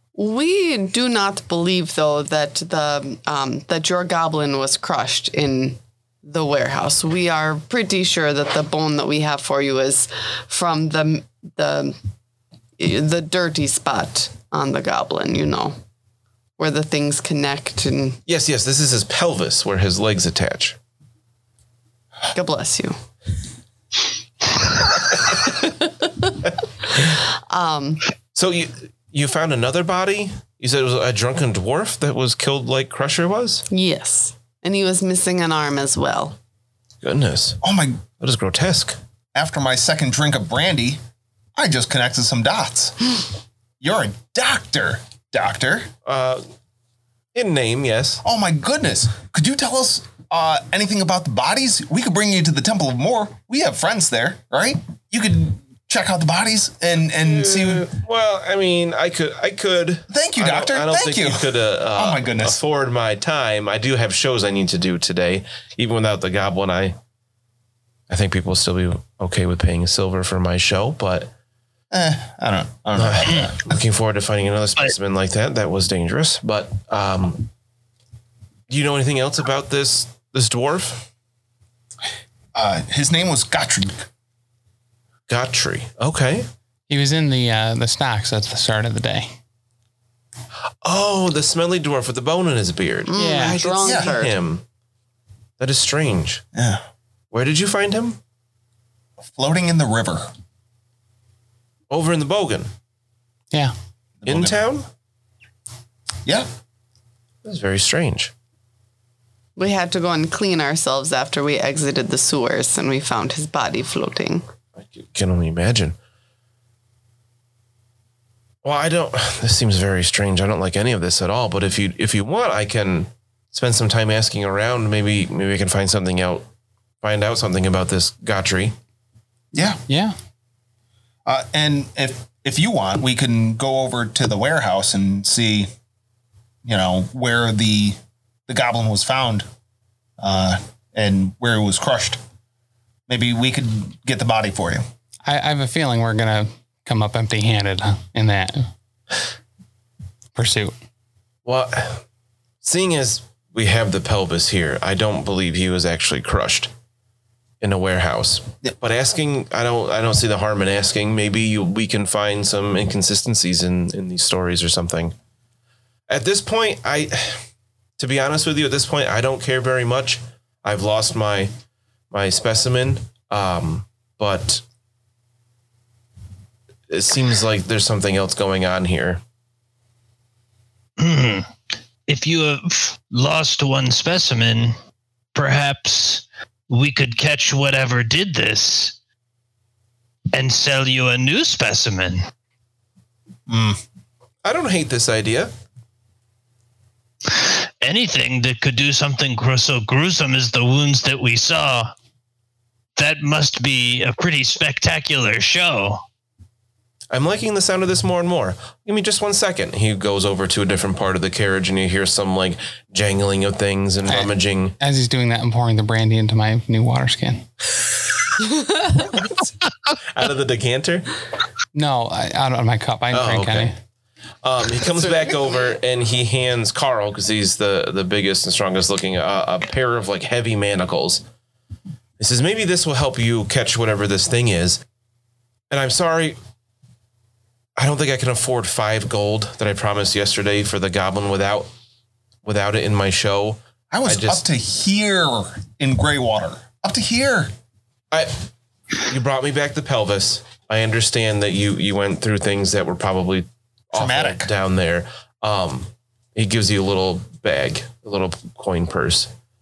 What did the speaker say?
We do not believe, though, that the um, that your goblin was crushed in the warehouse. We are pretty sure that the bone that we have for you is from the the the dirty spot on the goblin. You know, where the things connect. And Yes, yes. This is his pelvis where his legs attach. God bless you. So you you found another body? You said it was a drunken dwarf that was killed like Crusher was? Yes, and he was missing an arm as well. Goodness. Oh my That is grotesque. after my second drink of brandy, I just connected some dots. You're a doctor, doctor. In name, yes. Oh my goodness. Could you tell us uh, anything about the bodies? We could bring you to the Temple of More. We have friends there, right? You could check out the bodies and and see. Well, I mean, I could I could Thank you, I don't- doctor. I don't Thank think you. you, could uh, uh, Oh my goodness. afford my time. I do have shows I need to do today. Even without the goblin, I I think people will still be okay with paying silver for my show, but Eh, I don't. I don't know. looking forward to finding another specimen like that. That was dangerous. But um do you know anything else about this this dwarf? Uh, his name was Gottfried. Gotry. Okay. He was in the uh, the stocks at the start of the day. Oh, the smelly dwarf with the bone in his beard. Yeah. Mm, drunk yeah. her. Him. That is strange. Yeah. Where did you find him? Floating in the river. Over in the Bogan. Yeah. In town? Yeah. That's very strange. We had to go and clean ourselves after we exited the sewers, and we found his body floating. I c- can only imagine. Well, I don't this seems very strange. I don't like any of this at all, but if you if you want, I can spend some time asking around. Maybe maybe I can find something out find out something about this Gotry. Yeah. Yeah. Uh, and if if you want, we can go over to the warehouse and see, you know, where the the goblin was found, uh, and where it was crushed. Maybe we could get the body for you. I, I have a feeling we're gonna come up empty-handed in that pursuit. Well, seeing as we have the pelvis here, I don't believe he was actually crushed in a warehouse. But asking, I don't, I don't see the harm in asking. Maybe you, we can find some inconsistencies in in these stories or something. At this point, I, to be honest with you, at this point, I don't care very much. I've lost my my specimen, um, but it seems like there's something else going on here. if you have lost one specimen, perhaps we could catch whatever did this and sell you a new specimen. I don't hate this idea. Anything that could do something gr- so gruesome as the wounds that we saw, that must be a pretty spectacular show. I'm liking the sound of this more and more. Give me just one second. He goes over to a different part of the carriage and you hear some like jangling of things and rummaging. As he's doing that, I'm pouring the brandy into my new water skin. Out of the decanter? No, I, out of my cup. I Oh, drink okay. any. Um, he comes back over and he hands Carl, because he's the, the biggest and strongest looking, uh, a pair of like heavy manacles. He says, maybe this will help you catch whatever this thing is. And I'm sorry, I don't think I can afford five gold that I promised yesterday for the goblin without without it in my show. I was I just- up to here in Greywater. Up to here. I you brought me back the pelvis. I understand that you you went through things that were probably awful Traumatic. down there. Um he gives you a little bag, a little coin purse.